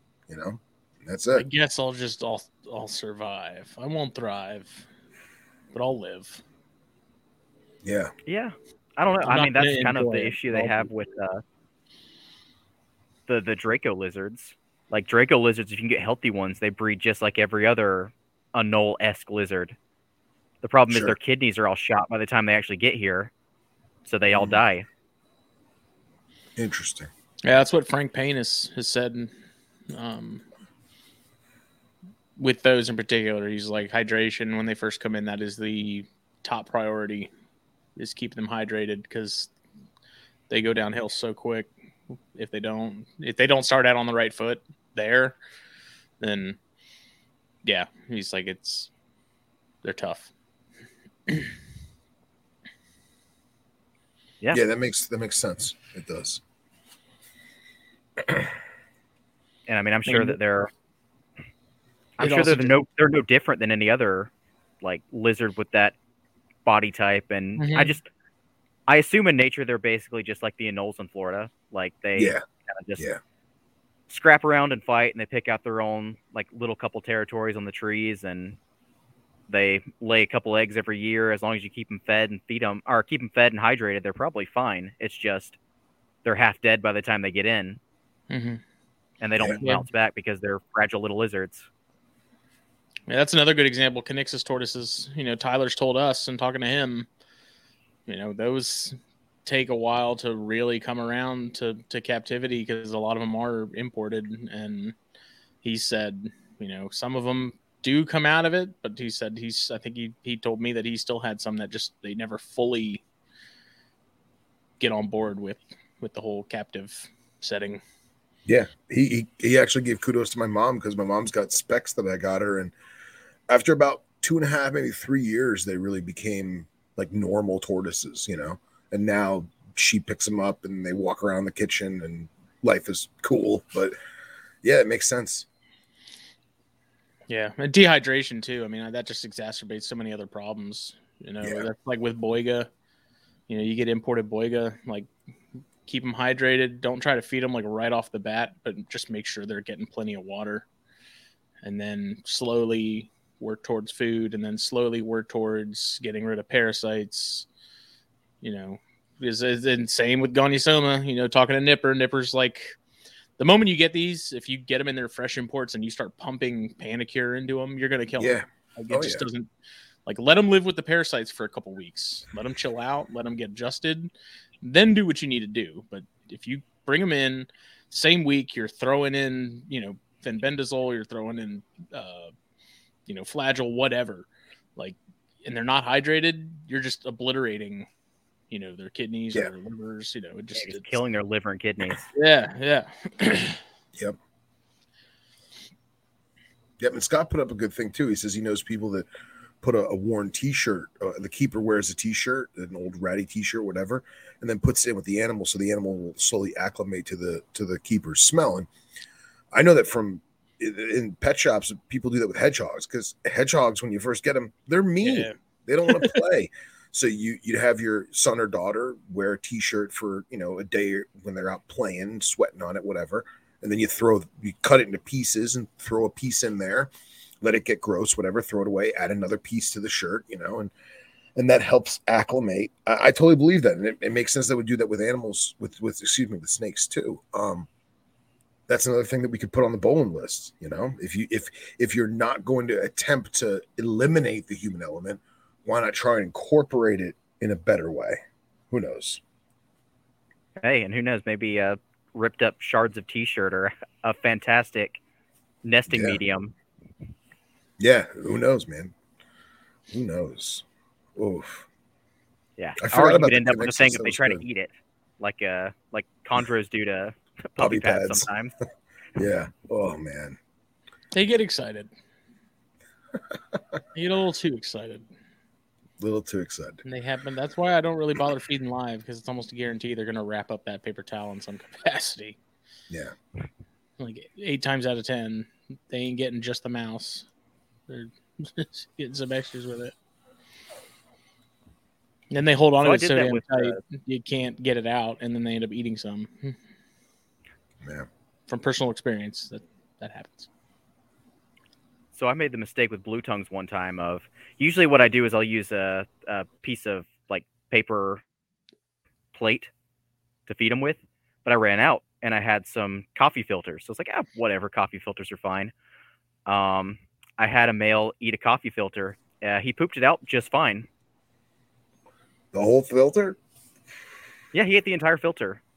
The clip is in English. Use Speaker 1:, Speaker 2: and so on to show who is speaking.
Speaker 1: You know? And that's
Speaker 2: I guess I'll just I'll I'll survive. I won't thrive, but I'll live.
Speaker 1: Yeah.
Speaker 3: Yeah, I don't know.
Speaker 2: I'm
Speaker 3: I mean, that's kind of
Speaker 2: enjoy
Speaker 3: the
Speaker 2: it.
Speaker 3: issue they have with uh, the the Draco lizards. Like Draco lizards, if you can get healthy ones, they breed just like every other anole esque lizard. The problem is their kidneys are all shot by the time they actually get here, so they all
Speaker 1: Mhm.
Speaker 3: die.
Speaker 1: Interesting.
Speaker 2: Yeah, that's what Frank Payne has, has said. Um, with those in particular, he's like hydration when they first come in. That is the top priority, is keep them hydrated because they go downhill so quick. If they don't, if they don't start out on the right foot there, then yeah, he's like it's they're tough.
Speaker 3: Yeah.
Speaker 1: Yeah, that makes that makes sense. It does.
Speaker 3: And I mean, I'm sure
Speaker 2: And
Speaker 3: that they're. I'm
Speaker 2: it
Speaker 3: sure they're no they're no different than any other like lizard with that body type, and I
Speaker 2: Mhm.
Speaker 3: just I assume in nature they're basically just like the anoles in Florida, like they
Speaker 1: Yeah.
Speaker 3: kind of just
Speaker 1: Yeah.
Speaker 3: scrap around and fight, and they pick out their own like little couple territories on the trees, and they lay a couple eggs every year. As long as you keep them fed and feed them, or keep them fed and hydrated, they're probably fine. It's just they're half dead by the time they get in,
Speaker 2: Mm-hmm.
Speaker 3: and they don't
Speaker 2: Yeah.
Speaker 3: bounce back because they're fragile little lizards.
Speaker 2: Yeah, that's another good example. Kinixys tortoises. You know, Tyler's told us and talking to him, you know, those take a while to really come around to to captivity because a lot of them are imported. And he said, you know, some of them do come out of it, but he said he's. I think he he told me that he still had some that just they never fully get on board with with the whole captive setting.
Speaker 1: Yeah. He he, he actually gave kudos to my mom because my mom's got specs that I got her, and after about two and a half, maybe three years, they really became like normal tortoises, you know. And now she picks them up and they walk around the kitchen, and life is cool. But yeah, it makes sense.
Speaker 2: Yeah, and dehydration too. I mean, that just exacerbates so many other problems. You know,
Speaker 1: Yeah.
Speaker 2: that's like with boiga. You know, you get imported boiga, like keep them hydrated. Don't try to feed them like right off the bat, but just make sure they're getting plenty of water, and then slowly work towards food, and then slowly work towards getting rid of parasites. You know, is and same with Gonyosoma. You know, talking to Nipper, Nipper's like the moment you get these, if you get them in their fresh imports and you start pumping Panacur into them, you're gonna kill
Speaker 1: Yeah.
Speaker 2: them. Like, it
Speaker 1: Oh,
Speaker 2: just
Speaker 1: yeah.
Speaker 2: doesn't like let them live with the parasites for a couple weeks. Let them chill out. Let them get adjusted. Then do what you need to do. But if you bring them in same week, you're throwing in you know fenbendazole, you're throwing in uh, you know Flagyl, whatever. Like, and they're not hydrated, you're just obliterating. You know their kidneys
Speaker 1: Yeah.
Speaker 2: or their livers. You know, it just
Speaker 3: Just
Speaker 2: it's-
Speaker 3: killing their liver and kidneys.
Speaker 2: Yeah, yeah.
Speaker 1: Yep. Yep. And Scott put up a good thing too. He says he knows people that put a, a worn T-shirt. Uh, the keeper wears a T-shirt, an old ratty T-shirt, whatever, and then puts it in with the animal, so the animal will slowly acclimate to the to the keeper's smell. And I know that from in, pet shops, people do that with hedgehogs because hedgehogs, when you first get them, they're mean.
Speaker 2: Yeah.
Speaker 1: They don't want to play. So you you'd have your son or daughter wear a t-shirt for you know a day when they're out playing, sweating on it, whatever, and then you throw you cut it into pieces and throw a piece in there. let it get gross, whatever, throw it away, add another piece to the shirt, you know, and and that helps acclimate. I, I totally believe that, and it, it, makes sense that we do that with animals, with with excuse me, with snakes too. Um, that's another thing that we could put on the Boelens list. You know, if you if if you're not going to attempt to eliminate the human element, why not try and incorporate it in a better way? Who knows?
Speaker 3: Hey, and who knows? Maybe a ripped up shards of t-shirt or a fantastic nesting
Speaker 1: Yeah.
Speaker 3: medium.
Speaker 1: Yeah, who knows, man? Who knows? Oof.
Speaker 3: Yeah,
Speaker 1: I forgot
Speaker 3: you could end up with a thing if they try to eat it, like uh, like chondros do to puppy,
Speaker 1: Puppy
Speaker 3: pads,
Speaker 1: pads.
Speaker 3: sometimes.
Speaker 1: Yeah. Oh man.
Speaker 2: They get excited. they get a little too excited.
Speaker 1: A little too excited.
Speaker 2: And they happen. That's why I don't really bother feeding live because it's almost a guarantee they're going to wrap up that paper towel in some capacity.
Speaker 1: Yeah.
Speaker 2: Like eight times out of ten, they ain't getting just the mouse. They're just getting some extras with it. And then they hold on
Speaker 3: So
Speaker 2: to it so damn tight,
Speaker 3: uh,
Speaker 2: you can't get it out, and then they end up eating some.
Speaker 1: Yeah.
Speaker 2: From personal experience, that that happens.
Speaker 3: So I made the mistake with blue tongues one time of usually what I do is I'll use a, a piece of like paper plate to feed them with, but I ran out and I had some coffee filters. So it's like, ah, whatever, coffee filters are fine. Um, I had a male eat a coffee filter. Uh, he pooped it out just fine.
Speaker 1: The whole filter?
Speaker 3: Yeah, he ate the entire filter.